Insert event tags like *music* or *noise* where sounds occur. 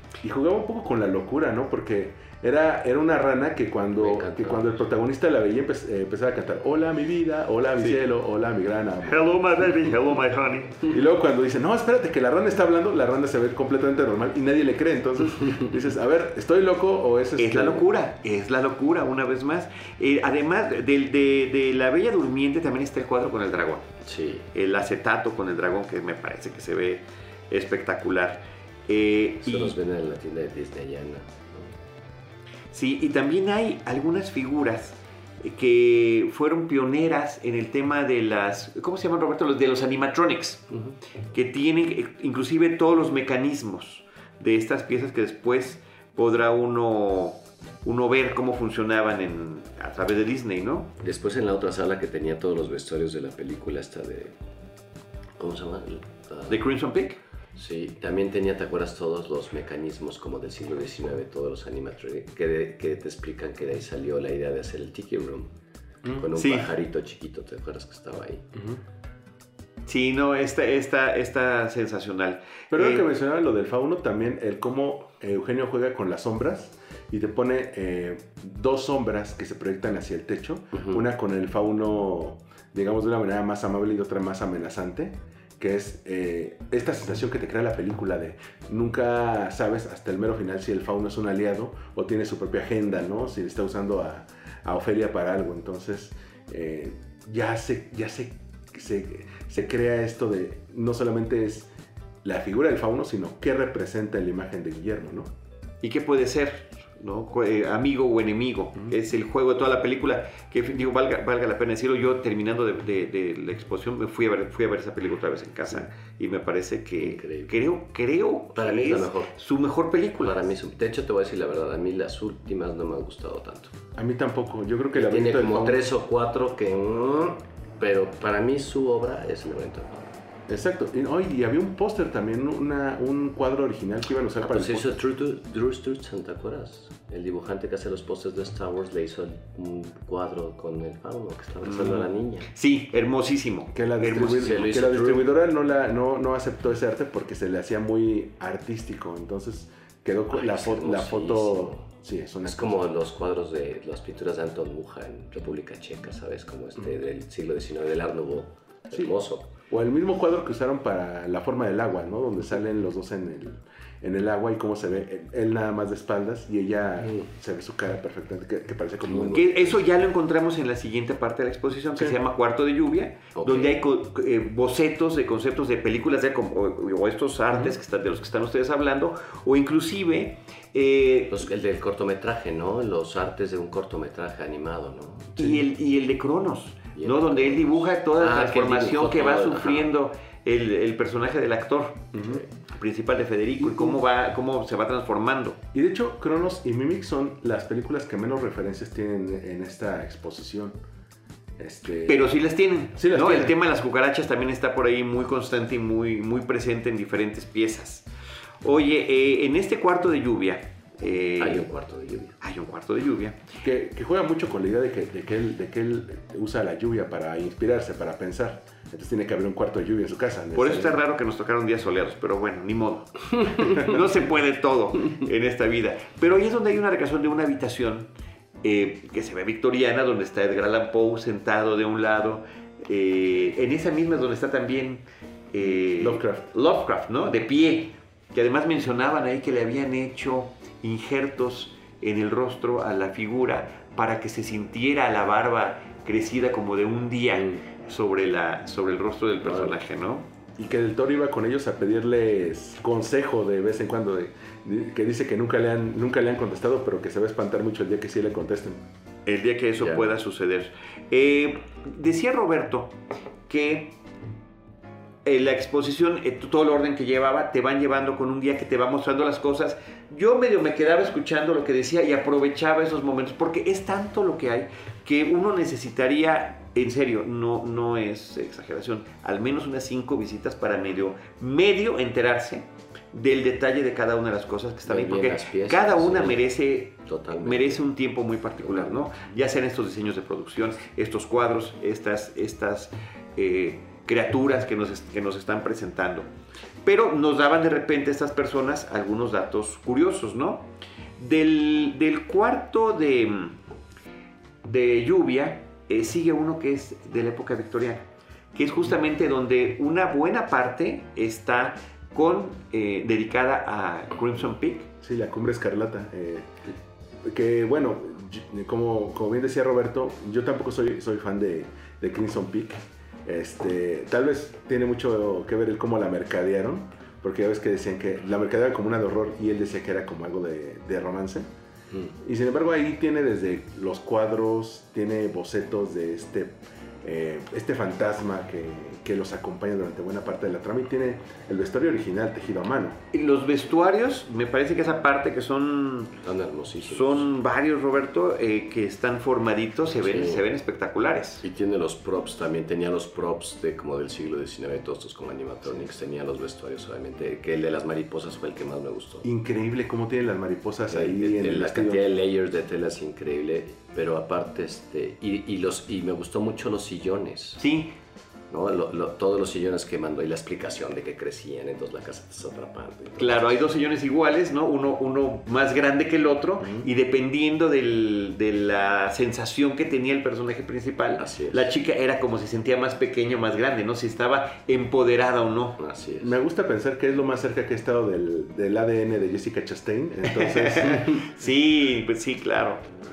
Y jugaba un poco con la locura, ¿no? Porque era, era una rana que cuando, que cuando el protagonista la veía empe- eh, empezaba a cantar Hola mi vida, hola mi Sí. cielo, hola mi gran amor. Hello my baby, hello my honey. Y luego cuando dice, no, espérate, que la rana está hablando, la rana se ve completamente normal y nadie le cree. Entonces *laughs* dices, a ver, ¿estoy loco o es Es este- la locura, es la locura una vez más. Eh, además del- de, de La Bella Durmiente también está el cuadro con el dragón. Sí. El acetato con el dragón que me parece que se ve espectacular. Eh, Se y, los venden en la tienda de Disney ¿no? Sí, y también hay algunas figuras eh, que fueron pioneras en el tema de las, ¿cómo se llaman Roberto? Los de los animatronics, que tienen eh, inclusive todos los mecanismos de estas piezas que después podrá uno, uno ver cómo funcionaban en, a través de Disney, ¿no? Después en la otra sala que tenía todos los vestuarios de la película esta de... ¿Cómo se llama? De Crimson Peak. Sí, también tenía, ¿te acuerdas? Todos los mecanismos como del siglo XIX, todos los animatronics, que, de- que te explican que de ahí salió la idea de hacer el Tiki Room. Con un Sí. pajarito chiquito, ¿te acuerdas que estaba ahí? Sí, no, esta, esta, esta sensacional. Pero Eh, lo que mencionaba lo del fauno, también el cómo eh, Eugenio juega con las sombras y te pone eh, dos sombras que se proyectan hacia el techo. Una con el fauno, digamos, de una manera más amable y otra más amenazante. Que es eh, esta sensación que te crea la película de nunca sabes hasta el mero final si el fauno es un aliado o tiene su propia agenda, ¿no? Si está usando a, a Ofelia para algo. Entonces, eh, ya, se, ya se, se, se crea esto de no solamente es la figura del fauno, sino qué representa la imagen de Guillermo, ¿no? ¿Y qué puede ser? ¿No? Eh, amigo o enemigo. Es el juego de toda la película. Que digo, valga, valga la pena decirlo. Yo terminando de, de- de la exposición me fui a, ver, fui a ver esa película otra vez en casa. Y me parece que Increíble. creo, creo Para que mí es la mejor. su mejor película. Para mí, su- de hecho, te voy a decir la verdad, a mí las últimas no me han gustado tanto. A mí tampoco. Yo creo que la Tiene como tres o cuatro que... mm, pero para mí su obra es el evento. Exacto. Y, oh, y había un póster también, una- un cuadro original que iban a usar Ah, para pues el hizo. Drew, Drew Sturgeon, ¿te acuerdas? El dibujante que hace los pósters de Star Wars le hizo un cuadro con el fauno que está abrazando a la niña. Sí, hermosísimo. Que la, Hermosísimo. Que distribuidora no, la, no, no aceptó ese arte porque se le hacía muy artístico. Entonces quedó con Ay, la, fo- la foto. Sí, es una Es como los cuadros de las pinturas de Anton Muja en República Checa, ¿sabes? Como este del siglo XIX, del Art Nouveau. Sí. Hermoso. O el mismo cuadro que usaron para la forma del agua, ¿no? Donde salen los dos en el, en el agua y cómo se ve él, él nada más de espaldas y ella se ve su cara perfectamente, que, que parece como un... Que eso ya lo encontramos en la siguiente parte de la exposición que Sí. se llama Cuarto de Lluvia, donde hay eh, bocetos de conceptos de películas de, como- o, o estos artes que están, de los que están ustedes hablando, o inclusive eh, Los- el del cortometraje, ¿no? Los artes de un cortometraje animado, ¿no? y, el, y el de Cronos, ¿no? de donde él dibuja toda la Ah, transformación que va todo, sufriendo el, el personaje del actor Ujú. principal de Federico y cómo, va, cómo se va transformando. Y de hecho, Cronos y Mimic son las películas que menos referencias tienen en esta exposición. Este, Pero sí las tienen. Sí las ¿no? tienen. El tema de las cucarachas también está por ahí muy constante y muy, muy presente en diferentes piezas. Oye, eh, en este cuarto de lluvia. Eh, Hay un cuarto de lluvia. hay un cuarto de lluvia. que, que juega mucho con la idea de que, de, que él, de que él usa la lluvia para inspirarse, para pensar. Entonces tiene que haber un cuarto de lluvia en su casa. Por eso está raro que nos tocaron días soleados, pero bueno, ni modo. *laughs* no se puede todo en esta vida. Pero ahí es donde hay una recreación de una habitación eh, que se ve victoriana, donde está Edgar Allan Poe sentado de un lado. Eh, en esa misma es donde está también eh, Lovecraft. Lovecraft, ¿no? De pie. Que además mencionaban ahí que le habían hecho injertos en el rostro a la figura para que se sintiera la barba crecida como de un día sobre, la, sobre el rostro del personaje, ¿no? Y que del toro iba con ellos a pedirles consejo de vez en cuando, de, de- que dice que nunca le, han, nunca le han contestado, pero que se va a espantar mucho el día que sí le contesten. El día que eso Ya. pueda suceder. Eh, decía Roberto que eh, la exposición, eh, todo el orden que llevaba, te van llevando con un guía que te va mostrando las cosas. Yo medio me quedaba escuchando lo que decía y aprovechaba esos momentos, porque es tanto lo que hay que uno necesitaría, en serio, no, no es exageración, al menos unas cinco visitas para medio, medio enterarse del detalle de cada una de las cosas que están ahí, porque piezas, cada una sí. merece Totalmente. merece un tiempo muy particular, ¿no? Ya sean estos diseños de producción, estos cuadros, estas, estas eh, criaturas que nos, que nos están presentando. Pero nos daban de repente estas personas algunos datos curiosos, ¿no? Del, del cuarto de, de lluvia eh, sigue uno que es de la época victoriana, que es justamente donde una buena parte está con, eh, dedicada a Crimson Peak, Sí, la cumbre escarlata. eh, que bueno, como, como bien decía Roberto, yo tampoco soy, soy fan de, de Crimson Peak. Este, tal vez tiene mucho que ver el cómo la mercadearon, porque ya ves que decían que la mercadearon como una de horror y él decía que era como algo de, de romance. Mm. Y sin embargo ahí tiene desde los cuadros, tiene bocetos de este, eh, este fantasma que, que los acompaña durante buena parte de la trama y tiene el vestuario original tejido a mano. Y Los vestuarios, me parece que esa parte que son, Están hermosísimos. son varios, Roberto, eh, que están formaditos, se ven, Sí. se ven espectaculares. Y tiene los props también, tenía los props de como del siglo XIX, todos estos como animatronics, tenía los vestuarios obviamente, que el de las mariposas fue el que más me gustó. Increíble cómo tienen las mariposas ahí Eh, en el la cantidad de layers de tela es increíble, pero aparte este y, y los y me gustó mucho los sillones, Sí, ¿no? Lo- lo- todos los sillones que mandó y la explicación de que crecían, entonces la casa te está atrapando. y todo. claro, hay dos sillones iguales, ¿no? Uno, uno más grande que el otro, y dependiendo del- de la sensación que tenía el personaje principal, Así es. la chica era como si sentía más pequeña o más grande, ¿no? Si estaba empoderada o no. Así es. Me gusta pensar que es lo más cerca que he estado del, del ADN de Jessica Chastain. Entonces, *laughs* Sí, pues sí, claro.